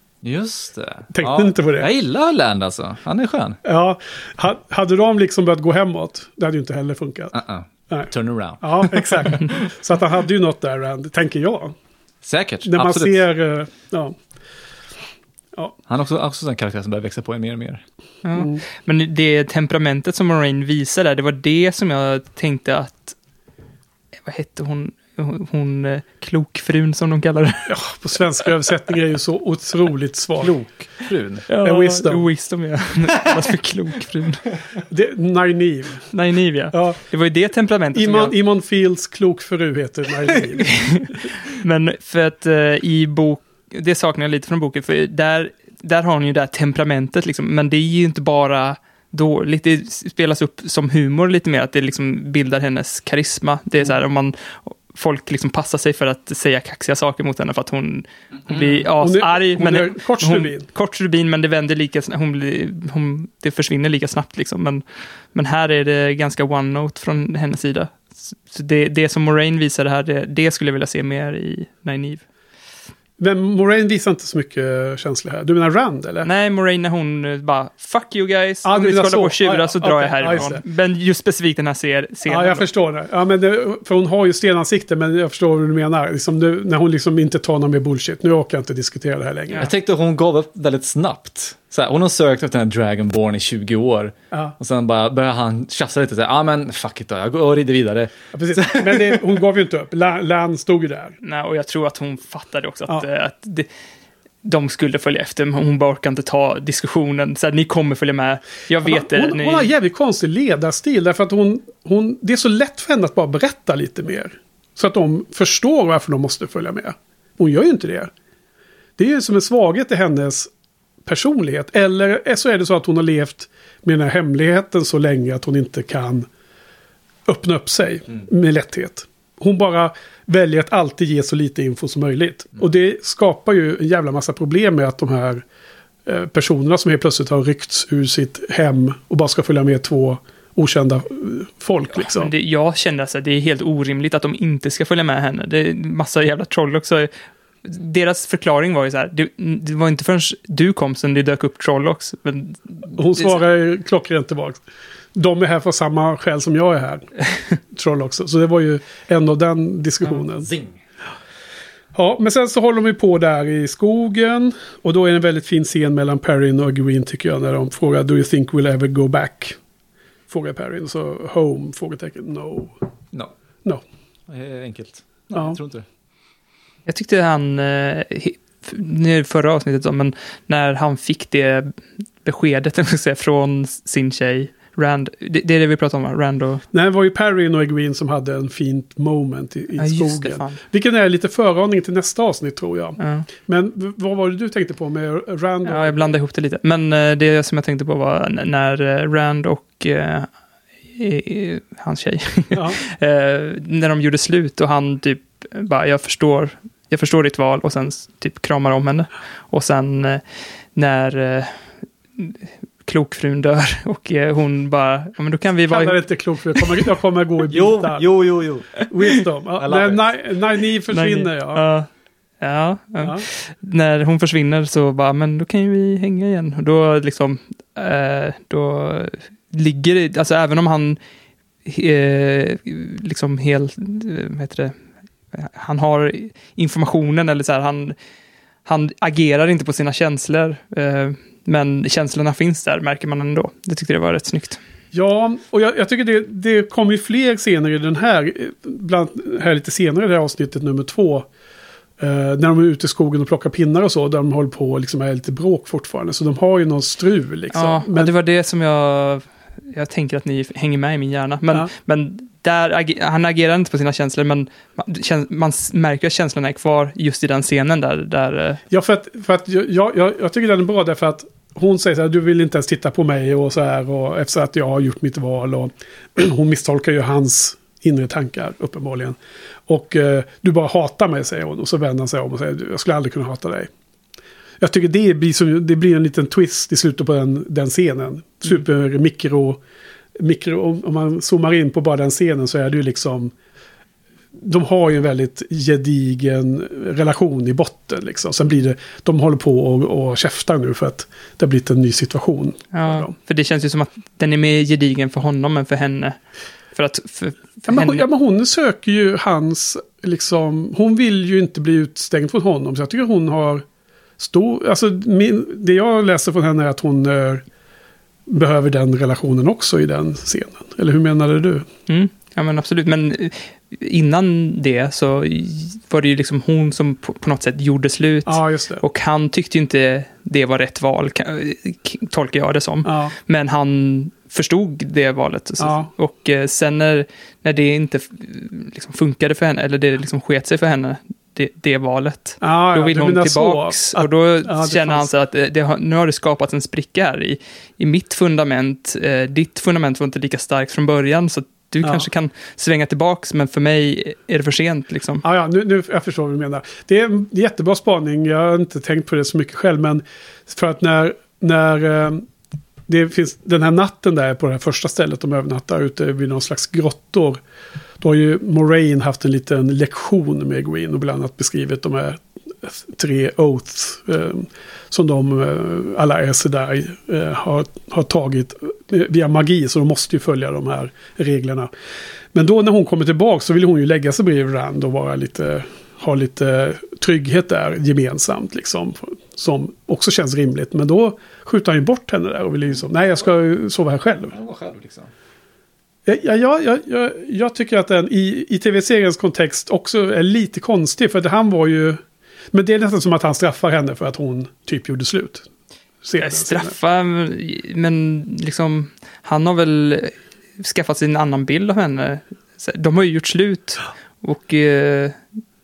Just det. Tänkte inte på det. Jag gillar Land alltså, han är skön. Ja, ha- hade de liksom börjat gå hemåt, det hade ju inte heller funkat. Uh-uh. Nej. Turn around. Ja, exakt. Så att han hade ju något där, Rand, tänker jag. Säkert, När man absolut. ser, eh, ja. Han är också, också en karaktär som börjar växa på en mer och mer. Ja. Mm. Men det temperamentet som Moraine visar där, det var det som jag tänkte att... Vad hette hon? Hon, eh, klokfrun som de kallar det. ja, på svenska översättning är ju så otroligt svag. Klokfrun. Ja, wisdom. Wisdom, ja. Kallas för klokfrun. Det, Nynaeve. Nynaeve, ja. Ja, Det var ju det temperamentet som Imon, jag... Imon Fields klok fru heter Nynaeve. Men för att eh, i bok... Det saknar jag lite från boken, för där, där har hon ju det här temperamentet liksom. Men det är ju inte bara dåligt, det spelas upp som humor lite mer, att det liksom bildar hennes karisma. Det är så här om man... Folk liksom passar sig för att säga kaxiga saker mot henne för att hon, hon blir Hon är- asarg. hon men kort hon- stubin. Kort stubin, men det vänder lika snabbt. Hon blir, hon, det försvinner lika snabbt liksom. Men, men här är det ganska one-note från hennes sida. Så det, det som Moraine visade här, det, det skulle jag vilja se mer i Nynaeve. Men Moraine visar inte så mycket känslor här. Du menar Rand eller? Nej, Moraine när hon eh, bara “fuck you guys, Ah, om du ni ska hålla på och så. tjura Ah, ja, så drar okej. jag härifrån”. Men just specifikt den här ser- scenen. Ja, jag då. förstår det. Ja, men det. För hon har ju stenansikte, men jag förstår vad du menar. Liksom nu, när hon liksom inte tar någon mer bullshit. Nu orkar jag inte diskutera det här längre. Jag tänkte att hon gav upp väldigt snabbt. Så här, hon har sökt efter den här Dragonborn i 20 år. Ja, Och sen bara börjar han tjafsa lite. Ja, ah, men fuck it då, jag går och rider vidare. ja, precis. Men det, hon gav ju inte upp. La- Lan stod ju där. Nej, och jag tror att hon fattade också att, Ja. eh, att det, de skulle följa efter, men hon bara orkar inte ta diskussionen. Så här, ni kommer följa med. Jag vet det. hon, ni... hon har jävligt konstig ledarstil. Därför att hon, hon, det är så lätt för henne att bara berätta lite mer. Så att de förstår varför de måste följa med. Hon gör ju inte det. Det är ju som en svaghet i hennes personlighet. Eller så är det så att hon har levt med den här hemligheten så länge att hon inte kan öppna upp sig med lätthet. Hon bara väljer att alltid ge så lite info som möjligt. Och det skapar ju en jävla massa problem med att de här eh, personerna som helt plötsligt har ryckts ur sitt hem och bara ska följa med två okända eh, folk. Liksom. Men det, jag kände att det är helt orimligt att de inte ska följa med henne. Det är massa jävla troll också. Deras förklaring var ju så här, det, det var inte förrän du kom som det dök upp troll också. Men Hon svarar ju klockrent tillbaka. De är här för samma skäl som jag är här. Troll också. Så det var ju en av den diskussionen. Zing. Ja, men sen så håller de ju på där i skogen. Och då är det en väldigt fin scen mellan Perrin och Green tycker jag. När de frågar Do you think we'll ever go back? Frågar Perrin. Så home? Frågetecken. No. No. No. Eh, Enkelt. Ja. Jag tror inte det. Jag tyckte han, eh, nu är det förra avsnittet men när han fick det beskedet säga, från sin tjej, Rand, det, det är det vi pratar om? Rand och... Nej, det var ju Perrin och Egwene som hade en fint moment i, i Ja, det, skogen. fan. Vilken är lite föraning till nästa avsnitt tror jag. Ja. Men vad var det du tänkte på med Rand? och- Ja, jag blandade ihop det lite. Men eh, det som jag tänkte på var när eh, Rand och eh, hans tjej, Ja. eh, när de gjorde slut och han typ bara, jag förstår, jag förstår ditt val och sen typ kramar om henne. Och sen eh, när eh, klokfrun dör och eh, hon bara, ja men då kan vi vara Kalla det inte klokt för jag kommer, jag kommer gå i Jo, bitar. jo, jo, jo. Wisdom. Ja, I love när. Ni- försvinner ja. Ja. Ja, ja. ja. när hon försvinner så bara, men då kan ju vi hänga igen. Och då liksom, eh, då ligger det, alltså även om han eh, liksom helt, vad heter det, han har informationen eller så här, han, han agerar inte på sina känslor. Eh, men känslorna finns där, märker man ändå. Det tyckte jag var rätt snyggt. Ja, och jag, jag tycker det, det kommer fler scener i den här, bland, här lite senare i det här avsnittet nummer två. Eh, när de är ute i skogen och plockar pinnar och så, där de håller på och liksom är lite bråk fortfarande. Så de har ju någon strul liksom. Ja, men det var det som jag... Jag tänker att ni hänger med i min hjärna. Men, Ja. men där, han agerar inte på sina känslor, men man, man märker att känslorna är kvar just i den scenen där. där eh, Ja, för att, för att jag, jag, jag, jag tycker den är bra därför att hon säger så här, du vill inte ens titta på mig och så här, och efter att jag har gjort mitt val. Och hon misstolkar ju hans inre tankar, uppenbarligen. Och eh, du bara hatar mig, säger hon. Och så vänder han sig om och säger, jag skulle aldrig kunna hata dig. Jag tycker det blir, som, det blir en liten twist i slutet på den, den scenen. Super mikro, mikro, om om man zoomar in på bara den scenen så är det ju liksom de har ju en väldigt gedigen relation i botten. Liksom. Sen blir det, de håller på och, och käftar nu för att det har blivit en ny situation. för ja, för det känns ju som att den är mer gedigen för honom än för henne. För att... För, för Ja, men, hon, ja, men hon söker ju hans, liksom, hon vill ju inte bli utstängd från honom. Så jag tycker hon har stor, alltså min, det jag läser från henne är att hon eh, behöver den relationen också i den scenen. Eller hur menade du? Mm, ja, men absolut. Men eh, innan det så var det ju liksom hon som på, något sätt gjorde slut. Ja. Och han tyckte inte det var rätt val, k- tolkar jag det som. Ja, Men han förstod det valet. Ja. Och eh, sen när, när det inte liksom funkade för henne, eller det liksom sket sig för henne, det, det valet, ja, då ja, vill du hon tillbaks. Att- och då det känner han fanns- sig att det, det nu har det skapats en spricka här i, i mitt fundament. Eh, ditt fundament var inte lika starkt från början, så att du Ja. kanske kan svänga tillbaks, men för mig är det för sent. Liksom. Ja, ja nu, nu jag förstår vad du menar. Det är en jättebra spaning. Jag har inte tänkt på det så mycket själv. Men för att när, när eh, det finns den här natten där på det här första stället de övernattar ute vid någon slags grottor. Då har ju Moraine haft en liten lektion med Green och bland annat beskrivit de här tre oaths eh, som de, eh, alla Aes Sedai, eh, har, har tagit via magi. Så de måste ju följa de här reglerna. Men då när hon kommer tillbaka så vill hon ju lägga sig bredvid Rand och vara lite, ha lite trygghet där gemensamt. Liksom, som också känns rimligt. Men då skjuter han ju bort henne där och vill liksom, nej jag ska sova här själv. liksom. Ja, ja, ja, ja, ja, jag tycker att den i, i tv-seriens kontext också är lite konstig. För att han var ju... Men det är nästan som att han straffar henne för att hon typ gjorde slut. Scenen. Straffa, men liksom, han har väl skaffat sig en annan bild av henne. De har ju gjort slut. Och eh,